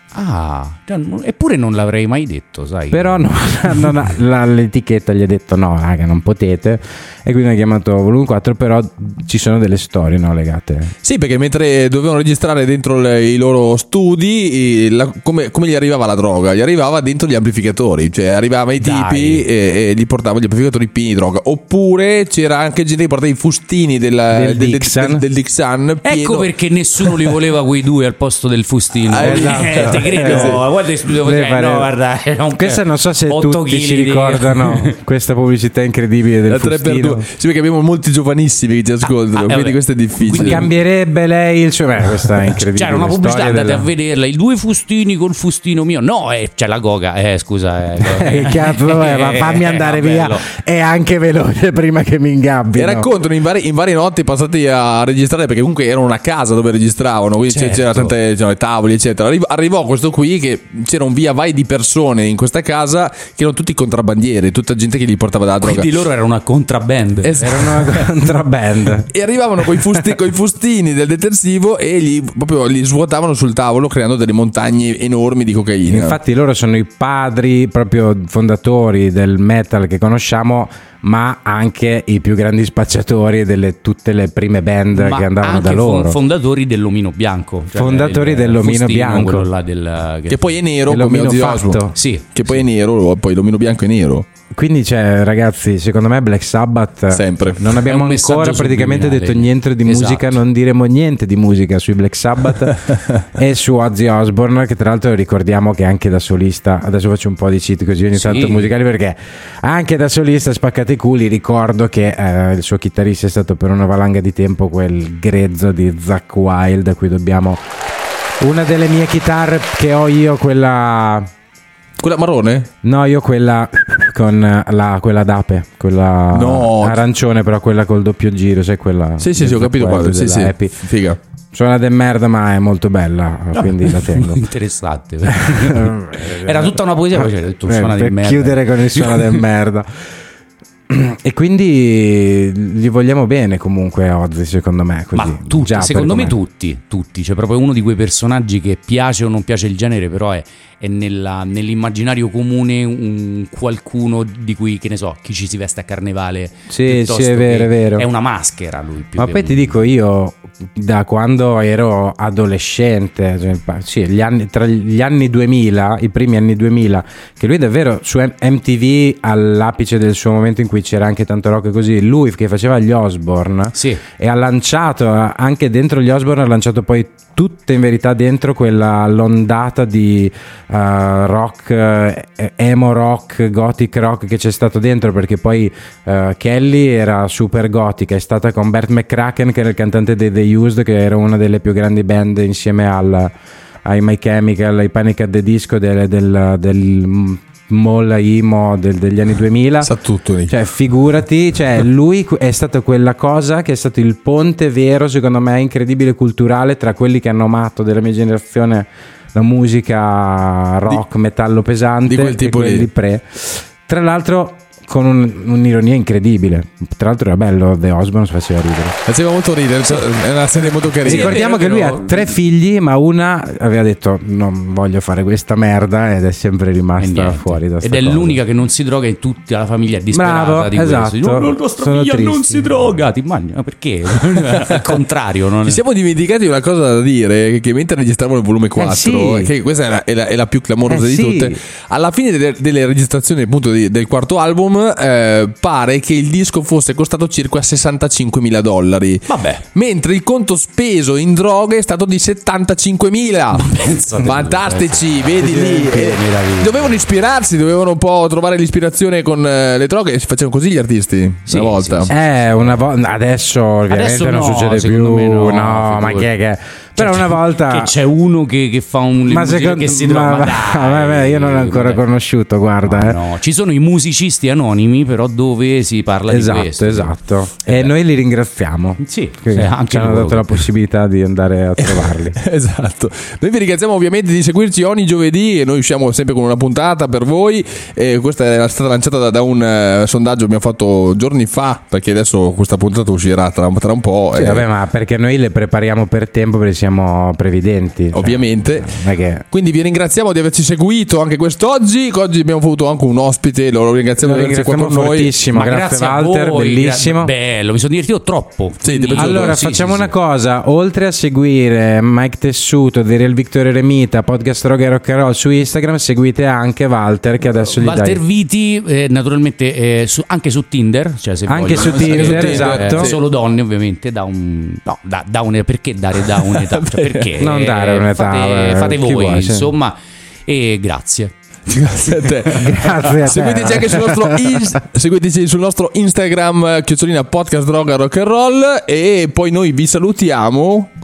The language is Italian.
Ah, già, non- eppure non l'avrei mai detto, sai. Però no, no, no, la- l'etichetta gli ha detto no, raga, non potete. E quindi hanno chiamato volume 4, però ci sono delle storie no, legate. Sì, perché mentre dovevano registrare dentro le- i loro studi, eh, la- come, come gli arrivava la droga? Gli arrivava dentro gli amplificatori, cioè arrivavano i Dai. tipi e, e gli portavano gli amplificatori pieni di droga. Oppure c'era anche gente che portava i fustini della- Del Dixan. del Dixan pieno- Ecco perché nessuno li voleva quei due al posto del fustino. Ah, esatto. Eh, te credo. Eh, sì. Guarda che studio Deve eh, fare- no, guarda, eh, non- Questa non so se otto tutti chili si di- ricordano questa pubblicità incredibile del La 3x2. fustino. Sì, perché abbiamo molti giovanissimi che ci ascoltano, ah, eh, quindi vabbè. questo è difficile. Quindi Cambierebbe lei il suo... Beh, questa è incredibile. C'era Cioè, una la pubblicità, storia andate della- a vederla. I due fustini col fustino mio. No, eh, c'è la goga. Eh, scusa. Che eh. cazzo è? Ma fammi andare Eh, via. bello. E anche veloce prima che mi ingabbi. E raccontano in varie, in varie notti passate a registrare perché comunque erano una casa dove registravano, quindi c'è- c'era Certo. tante c'erano le tavole, eccetera. Arri- arrivò questo qui che c'era un via vai di persone in questa casa che erano tutti contrabbandieri, tutta gente che gli portava della droga. Quindi loro era una contrabband. Era una contrabband. E arrivavano con i fustini del detersivo e gli, proprio li svuotavano sul tavolo creando delle montagne enormi di cocaina. Infatti loro sono i padri proprio fondatori del metal che conosciamo, ma anche i più grandi spacciatori delle tutte le prime band Ma che andavano anche da fon- loro. fondatori dell'omino bianco. Fondatori il dell'omino fustino, bianco. quello là del- che poi è nero E come l'omino Ozzy fatto. Osbourne. Sì. Che poi è nero, poi l'omino bianco è nero. Quindi, cioè, ragazzi, secondo me Black Sabbath. Sempre. Non abbiamo È un messaggio ancora praticamente subliminale. detto niente di Esatto. musica, non diremo niente di musica sui Black Sabbath e su Ozzy Osbourne, che tra l'altro ricordiamo che anche da solista, adesso faccio un po' di cheat così ogni Sì. tanto musicali perché anche da solista spaccate i culi, ricordo che eh, il suo chitarrista è stato per una valanga di tempo quel grezzo di Zach Wild a cui dobbiamo una delle mie chitarre che ho io, quella Quella marrone? No, io quella con la, quella d'ape, quella No. arancione, però quella col doppio giro, sai quella. Sì, sì, sì, ho capito quella qua. Sì, della sì. Happy. Figa. Suona de merda, ma è molto bella, quindi la tengo. Interessante. Era tutta una poesia, poi c'era detto Eh, suona di per merda. chiudere con il suono del merda. E quindi gli vogliamo bene comunque a Ozzy, secondo me. Così. Ma tutti, Già, per secondo me com'è. tutti, tutti, c'è proprio uno di quei personaggi che piace o non piace il genere, però è, è nella- nell'immaginario comune un qualcuno di cui, che ne so, chi ci si veste a carnevale. Sì, piuttosto sì, è vero, che- è vero. È una maschera lui. Più Ma che poi ti un- dico io, da quando ero adolescente, cioè, pa- sì, gli anni- tra gli anni 2000, i primi anni 2000, che lui davvero su M- MTV all'apice del suo momento in cui c'era anche tanto rock e così, lui che faceva gli Osborne Sì. e ha lanciato eh, anche dentro gli Osborne, ha lanciato poi tutte in verità dentro quella l'ondata di eh, rock, eh, emo rock, gothic rock che c'è stato dentro perché poi eh, Kelly era super gotica, è stata con Bert McCracken che era il cantante dei The Used che era una delle più grandi band insieme al, ai My Chemical, ai Panic at the Disco del, del, del Molla Imo del- degli anni 2000. Sa tutto lì. Cioè, figurati, cioè, lui cu- è stata quella cosa che è stato il ponte vero, secondo me, incredibile culturale tra quelli che hanno amato della mia generazione la musica rock, metallo pesante di quel tipo e quelli lì. pre. Tra l'altro con un- un'ironia incredibile. Tra l'altro era bello, The Osborne faceva ridere. Faceva molto ridere, so- è una serie molto carina. Sì, è vero. Ricordiamo che lui ha tre figli, ma una aveva detto non voglio fare questa merda ed è sempre E rimasta niente. fuori da sta Ed è cosa. l'unica che non si droga e tutta la famiglia è disperata Bravo, di questo. esatto. Dice, "Oh, la nostra Sono figlia non tristi. si droga, ti immagini? Ma perché? Al contrario, non Ci siamo dimenticati una cosa da dire: che mentre registravamo il Eh, volume 4, sì. che questa è la, è la- è la più clamorosa Eh, di sì. tutte, alla fine delle, delle registrazioni appunto di- del quarto album, eh, pare che il disco fosse costato circa 65 mila dollari. Vabbè. Mentre il conto speso in droghe è stato di 75 mila. pensate voi, Fantastici, vedi lì. Che eh, meraviglia. dovevano ispirarsi, dovevano un po' trovare l'ispirazione con eh, le droghe. Si facevano così gli artisti Sì, una volta. sì, sì. Eh, una volta adesso ovviamente Adesso non no, succede più, secondo me no, no, figurati. ma che che Però una volta Cioè, Che c'è uno che, che fa un ma limousine secondo che si droga. ma- ma dai. ma- ma io non l'ho ancora Vabbè. conosciuto, guarda, eh. No, ci sono i musicisti anonimi, però dove si parla di questo. Esatto, Eh, esatto. E noi li ringraziamo. Sì, Che sì, anche ci hanno loro. Cioè, dato la possibilità di andare a trovarli. Esatto, noi vi ringraziamo ovviamente di seguirci ogni giovedì e noi usciamo sempre con una puntata per voi. E questa era stata lanciata da, da un eh, sondaggio che abbiamo fatto giorni fa, perché adesso questa puntata uscirà tra, tra un po'. Sì, eh, Cioè, vabbè, ma perché noi le prepariamo per tempo perché siamo previdenti. cioè, Ovviamente. non è che Quindi vi ringraziamo di averci seguito anche quest'oggi. Oggi abbiamo avuto anche un ospite, lo ringraziamo Lo di averci qua ringraziamo con noi. fortissimo, grazie, a Walter, voi, bellissimo. gra- bello, mi sono divertito troppo. Sì, ti piaciuto? Allora, Sì, facciamo sì, una sì. cosa: oltre a seguire Mike Tessuto, The Real Victorio Remita, Podcast Rock e Rock and Roll su Instagram, seguite anche Walter, che adesso gli Walter dai. Viti, eh, naturalmente eh, su- anche su Tinder, cioè se Anche vogliono- su anche Tinder, eh, esatto. solo donne ovviamente, da un, no, da, da un- perché dare da un'età? Cioè, perché? Non dare un'età, Fate, eh, fate chi voi, vuole, sì. insomma, e grazie. Grazie a te. Grazie a te. Seguiteci anche sul nostro, ins- seguiteci sul nostro Instagram, eh, chiocciolina podcast droga rock and roll. E poi noi vi salutiamo.